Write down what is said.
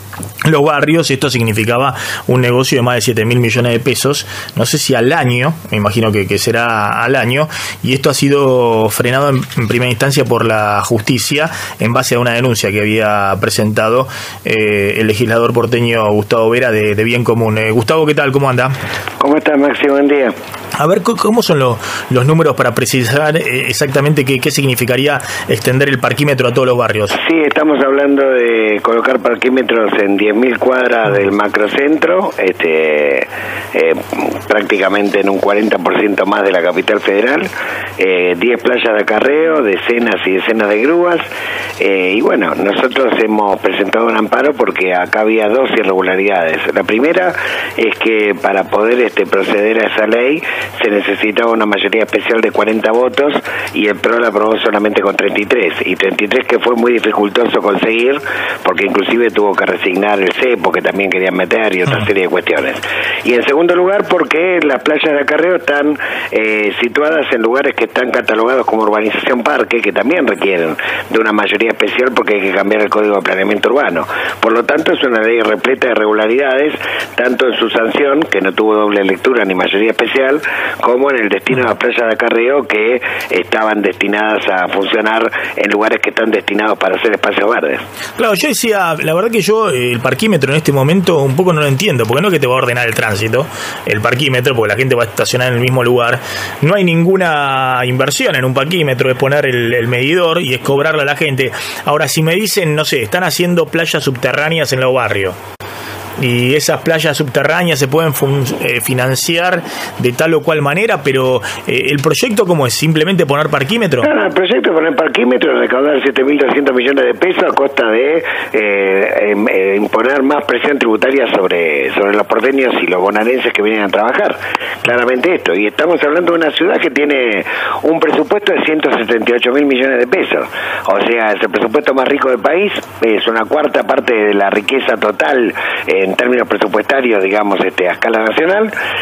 los barrios, esto significaba un negocio de más de 7 mil millones de pesos, no sé si al año, me imagino que, será al año, y esto ha sido frenado en, primera instancia por la justicia en base a una denuncia que había presentado eh, el legislador porteño Gustavo Vera de, Bien Común. Eh, Gustavo, ¿qué tal? ¿Cómo anda? ¿Cómo estás, Maxi? Buen día. A ver, ¿cómo son los, números para precisar eh, exactamente qué, qué significaría extender el parquímetro a todos los barrios? Sí, estamos hablando de colocar parquímetros en 10.000 cuadras del macrocentro, este, eh, prácticamente en un 40% más de la capital federal, eh, 10 playas de acarreo, decenas y decenas de grúas, eh, y bueno, nosotros hemos presentado un amparo porque acá había dos irregularidades. La primera es que para poder este, proceder a esa ley se necesitaba una mayoría especial de 40 votos y el PRO la aprobó solamente con 33, y 33 que fue muy dificultoso conseguir porque inclusive tuvo que resignar el CEPO que también querían meter y otra ah. serie de cuestiones. Y en segundo lugar porque las playas de acarreo están eh, situadas en lugares que están catalogados como urbanización parque, que también requieren de una mayoría especial porque hay que cambiar el código de planeamiento urbano. Por lo tanto, es una ley repleta de irregularidades, tanto en su sanción, que no tuvo doble lectura ni mayoría especial, como en el destino de la playa de acarreo, que estaban destinadas a funcionar en lugares que están destinados para hacer espacios verdes. Claro, yo decía, la verdad que yo el parquímetro en este momento un poco no lo entiendo, porque no es que te va a ordenar el tránsito, el parquímetro, porque la gente va a estacionar en el mismo lugar. No hay ninguna inversión en un parquímetro, es poner el, medidor y es cobrarle a la gente. Ahora, si me dicen, no sé, están haciendo playas subterráneas en los barrios y esas playas subterráneas se pueden eh, financiar de tal o cual manera, pero eh, el proyecto cómo es, simplemente poner parquímetro. el proyecto es poner parquímetro, recaudar 7.200 millones de pesos a costa de imponer más presión tributaria sobre, sobre los porteños y los bonaerenses que vienen a trabajar. Claramente esto, y estamos hablando de una ciudad que tiene un presupuesto de 178 mil millones de pesos, o sea, es el presupuesto más rico del país, es una cuarta parte de la riqueza total en términos presupuestarios, digamos, este, a escala nacional.